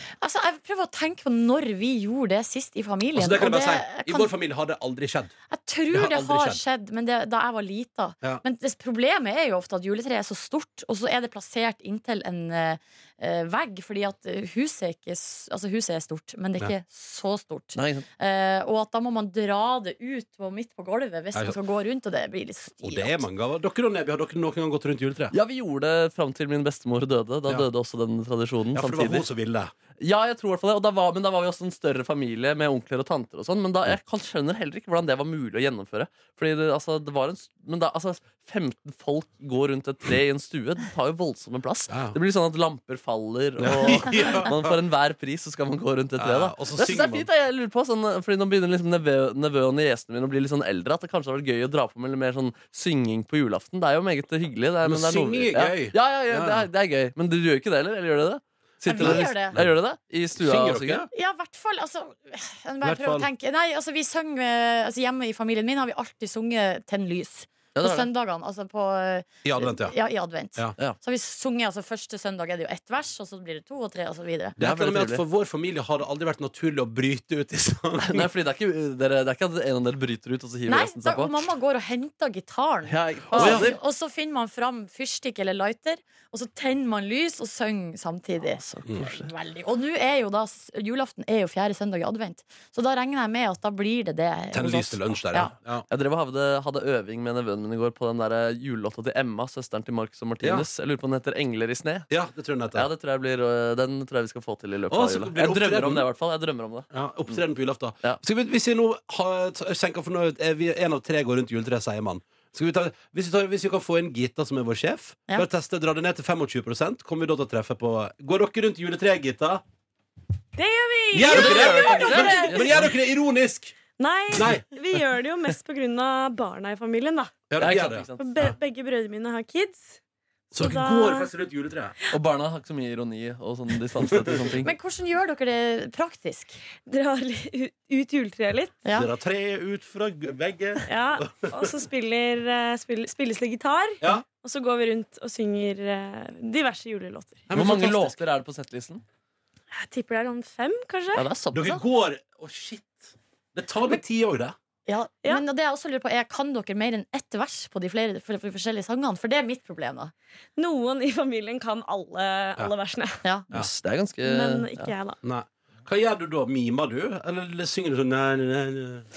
Altså, jeg prøver å tenke på når vi gjorde det sist i familien. Altså, det kan og jeg bare si. jeg I kan- vår familie har det aldri skjedd. Jeg tror Det det har har, aldri skjedd. skjedd, men det, da jeg var lita. Ja. Men det, problemet er jo ofte at juletreet er så stort, og så er det plassert inntil en eh, eh, vegg, fordi at eh, huset er, ikke, s- altså huset er stort, men det er ikke så stort. Nei, ikke sant. Eh, og at da må man dra det ut på, midt på gulvet hvis Nei, man sant. skal gå rundt, og det blir litt Og det er styrt. mange av Dere og Neby, har dere noen gang gått rundt juletreet? ja, vi gjorde det fram til min bestemor døde. Da Ja. døde også den tradisjonen Ja, for det var samtidig. hun som ville. Ja, jeg tror i hvert fall det. Og da var, men da var vi også en større familie med onkler og tanter og sånn. Men da, jeg kan- skjønner heller ikke hvordan det var mulig å gjennomføre. Fordi det, altså, det var en, s- men da, altså, 15 folk går rundt et tre i en stue. Det tar jo voldsomme plass. Ja. Det blir sånn at lamper faller, og man for enhver pris så skal man gå rundt et tre. Ja, Da. og så Jeg synes det synger er fint, da. jeg lurer på sånn, Fordi nå begynner liksom nevø- nevøen og niesene mine å bli litt sånn eldre. At det kanskje har vært gøy å dra på med litt mer sånn synging på julaften. Det er jo meget hyggelig. Det er, Men det noe- synging er ja. gøy. Ja, ja, ja, Ja, Det, ja. er, det er gøy. Men dere gjør jo ikke det heller? Eller gjør dere det? Sitter Ja, vi dere- gjør det. Ja, gjør dere det? I stua Synger og dere? synger? Ja, i hvert fall. Altså, jeg må Hvert bare prøve fall. å tenke. Nei, altså, vi sang, eh, altså, hjemme i familien min har vi alltid sunget 'Tenn lys'. Ja, På det har det. søndagene, altså på eh, I advent, ja. Ja, i advent. Ja. Ja. Så har vi sunget altså, første søndag er det jo ett vers, og så blir det to og tre, og så videre. Det er et eller annet med veldig at For vår familie har det aldri vært naturlig å bryte ut i sånn. Nei, fordi det er, ikke, dere, det er ikke at en av dere bryter ut, og så hiver Nei, resten da, seg på. og mamma går og henter gitaren. Ja, jeg- Og, så, Fader. og så finner man fram fyrstikk eller lighter, og så tenner man lys og synger samtidig. Veldig. Og nå er jo da s- julaften er jo fjerde søndag i advent, så da regner jeg med at da blir det det. Tenn hos lys oss. til lunsj der, ja. sånn- ja. Jeg drev og hadde, hadde øving med nevøen min i går på den der eh, julelåta til Emma, søsteren til Marcus og Martinus. Jeg lurer på om den heter 'Engler i sne'. Ja, det tror jeg den Ja, heter. det tror jeg blir, øh, Den tror jeg vi skal få til i løpet Å, av så jula. blir det Jeg drømmer om opptreden. det, i hvert fall. Jeg drømmer om det Ja, Opptreden på julaften. Ja. Skal vi- Hvis vi nå har- senker for nå er vi en av tre går rundt juletreet, sier man. Skal vi ta, hvis, vi tar, hvis vi kan få inn Gita, som er vår sjef, Ja. bare teste, dra det ned til 25 kommer vi da til å treffe på Går dere rundt juletreet, Gita? Det gjør vi! Gjør dere det? gjør dere! Men, men gjør dere det ironisk? Nei, Nei. vi gjør det jo mest på grunn av barna i familien, da. Ja, Ja, dere ikke gjør sant, det. ikke sant. For be begge brødrene mine har kids. Så dere Da- går faktisk rundt juletreet? Og barna har ikke så mye ironi og sånn distanse til sånne ting. Men hvordan gjør dere det praktisk? Drar li- ut juletreet litt. Ja. Dere har treet ut fra g- veggen. Ja, og så spiller, eh, spill, spilles det gitar. Ja. Og så går vi rundt og synger eh, diverse julelåter. Nei, men Hvor mange fantastisk. låter er det på settlisten? Jeg tipper det er sånn fem, kanskje. Ja, det er Dere såpass. går Å, shit. Det tar meg ti år, det. Ja, Ja. Men det jeg også lurer på er, kan dere mer enn ett vers på de, flere, for, for de forskjellige sangene? For det er mitt problem, da. Noen i familien kan alle, alle versene, Jøss, Det er ganske men Eh, ikke ja. jeg, da. Nei. Hva gjør du da? Mimer du? Eller synger du sånn nei, nei, nei, nei,